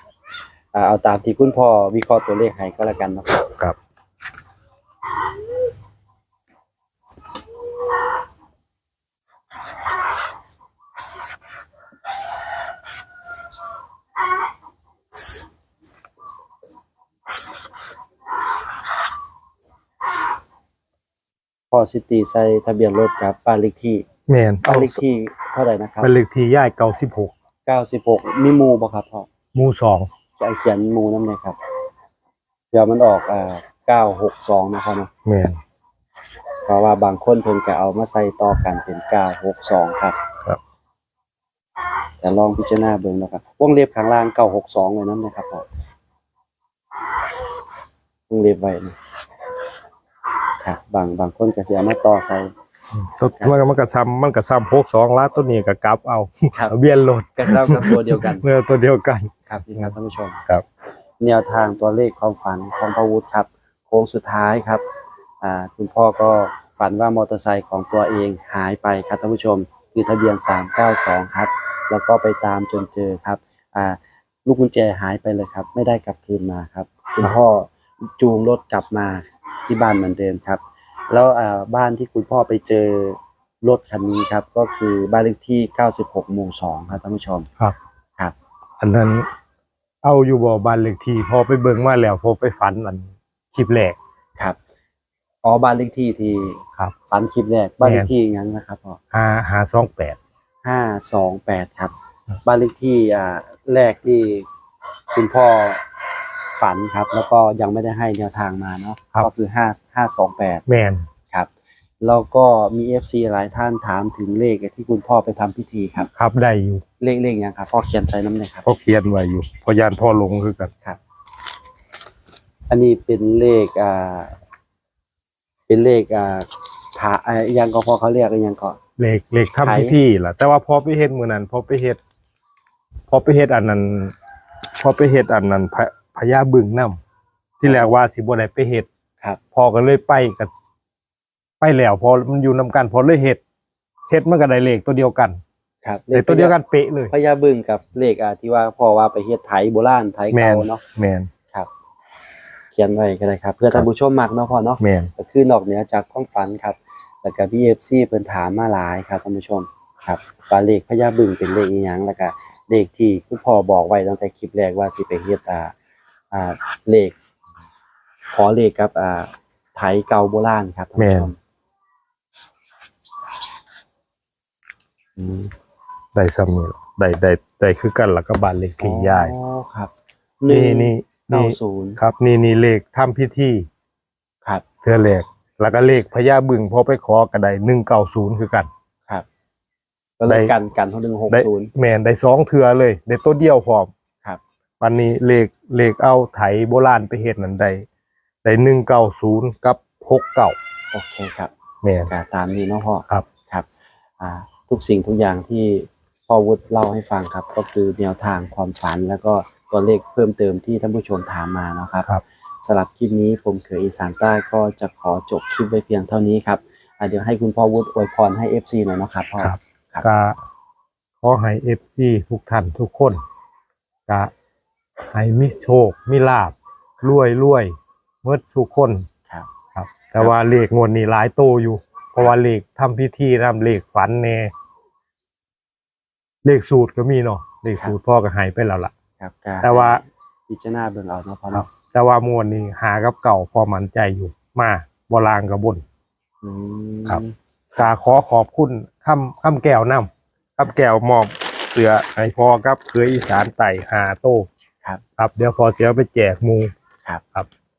อ่าเอาตามที่คุณพ่อวิเคราะห์ตัวเลขให้ก็แล้วกันเนาะครับครับ พ่อซิตี้ใส่ทะเบียนรถกับบ้านเลขที่แม่นบ้านเลขที่เท่าไหร่นะครับเป็นเลขที่ยายเก่าสิบหก96มีหมู่บ่ครับพ่อหมู่สอง จะเขียนหมู่นำเลยครับเดี๋ยวมันออกอ่า 962นะครับเนาะแม่นเพราะว่าบางคนเพิ่นก็เอามาใส่ต่อกันเป็น962ครับ ครับแต่ลองพิจารณาเบิ่งนะครับวงเล็บข้างล่าง962ไว้นำนะครับพ่อวงเล็บไว้นะครับบางบางคนก็สิเอามาต่อใส่ ตัวมันก็มันก็ซ้ำมันก็ซ้ำพกสองล้านตัวนี้ก็กลับเอาครับทะเบียนรถก็เท่ากับตัวเดียวกันเมื่อตัวเดียวกัน ครับนี่ครับท่านผู้ชมครับ แนวทางตัวเลขความฝันของพระวุฒิครับ โค้งสุดท้ายครับอ่าคุณพ่อก็ฝันว่ามอเตอร์ไซค์ของตัวเองหายไปครับท่านผู้ชม คือทะเบียน 392 ครับ แล้วก็ไปตามจนเจอครับอ่าลูกกุญแจหายไปเลยครับ ไม่ได้กลับคืนมาครับ คุณพ่อจูงรถกลับมาที่บ้านเหมือนเดิมครับ แล้วอ่าบ้านที่คุณพ่อไปเจอรถคันนี้ครับ ก็คือบ้านเลขที่ 96หมู่2ครับท่านผู้ชมครับครับ อันนั้นเอาอยู่บ่บ้านเลขที่พอไปเบิ่งมาแล้วพอไปฝันอัน คลิปแรก ครับอ๋อบ้านเลขที่ที่ครับฝันคลิปแรกบ้านเลแม่ขนที่งั้นนะครับพ่อห้าห้าสองแปดห้าสองแปดครับครับ บ้านเลขที่อ่าแรกที่คุณพ่อฝันครับ แล้วก็ยังไม่ได้ให้แนวทางมาเนาะก็คือห้าห้าสองแปดแมนครับแล้วก็มีเอฟซีหลายท่านถามถึงเลขที่คุณพ่อไปทำพิธีครับ ครับได้อยู่เลขเลขยังครับพ่อเขียนใส่น้ำเลยครับพอเขียนไว้อยู่พอยานพ่อลงคือกัน อันนี้เป็นเลขอ่า เป็นเลขอ่าถาอ่าอิหยังก็พอเขาเรียกอิหยังก็ เลขเลขไถ ทำพิธีล่ะ แต่ว่าพอไปเฮ็ดมื้อนั้นพอไปเฮ็ดพอไปเฮ็ดอันนั้นพอไปเฮ็ดอันนั้นพะพญาบึงนํที่แรกว่าสิบ่ได้ไปเฮ็ดครับ พอก็เลยไปกับไปแล้ว พอมันอยู่นํกันพอเลยเฮ็ดเฮ็ดมันก็ได้เลขตัวเดียวกันครับเลขตัวเดียวกันเป๊ะเลย พญาบึ้งกับเลขอ่าที่ว่าพ่อว่าไปเฮ็ดไถโบราณไถแมเก่านเนาะแมนครับเขียนไว้ก็ได้ครับ เพื่อท่านผู้ชมมักเนาะพ่อเนาะแมนก็คือนอกเหนือจากความฝันครับ แล้วก็ BFC เพิ่นถามมาหลายครับท่านผู้ชมครับว่าเลขพญาบึ้งเป็นเลขอีหยังแล้วก็เลขที่คุณพ่อบอกไว้ตั้งแต่คลิปแรกว่าสิไปเฮ็ดอ่าอ่าเลข ขอเลขกับอ่าไถเก่าโบราณครับท่านผู้ชมอืมได้ซ้ำนี่ล่ะได้ได้ได้คือกันแล้วก็บ้านเลขที่ยายอ๋อครับนี่นี่ เก้านี่ศูนย์ครับ นี่นี่เลขทำพิธีครับเทื่อแรกแล้วก็เลขพญาบึงพอไปขอก็ได้190คือกัน ครับ ก็เลยได้กันกันเท่าหนึ่งหกได้ศูนย์แมนได้สองเทื่อเลยได้ตัวเดียวพร้อมครับวันนี้เลขเลขเอาไถโบราณไปเฮ็ดนั่นได้ได้190กับ69โอเคครับแมนก็ตามนี้เนาะพ่อครับครับ อ่า ทุกสิ่งทุกอย่างที่พ่อวุฒิเล่าให้ฟังครับ ก็คือแนวทางความฝันแล้วก็ ตัวเลขเพิ่มเติมที่ท่านผู้ชมถามมาเนาะครับครับสำหรับคลิปนี้ผมเขยอีสานใต้ก็จะขอจบคลิปไว้เพียงเท่านี้ครับอ่าเดี๋ยวให้คุณพ่อวุฒิอวยพรให้ FC หน่อยเนาะครับพ่อ ครับครับก็ขอให้ FC ทุกท่านทุกคนก็ให้มีโชคมีลาบรวยรวยเมื่อสุกคนครับ ครับ แต่ว่าเลขงวดนี้หลายโตอยู่ราะว่าเลขทำพิธีนำเลขฝันแน่เลขสูตรก็มีเนาะเลขสูตรพ่อก็หายไปแล้วล่ะ ครับก็แต่ว่า พิจารณาเบิ่งเอาเนาะพ่อครับเนาะแต่ว่ามวลนี้หากับเก่าพอมั่นใจอยู่มาบลางกับบน อืมครับ กาขอขอบคุณคำคำแก้วนำคำแก้วมอบเสือให้พอกับเคยอีสานไต่หาโต้ครับ ครับ เดี๋ยวพอเสียไปแจกหมู ครับ ครับ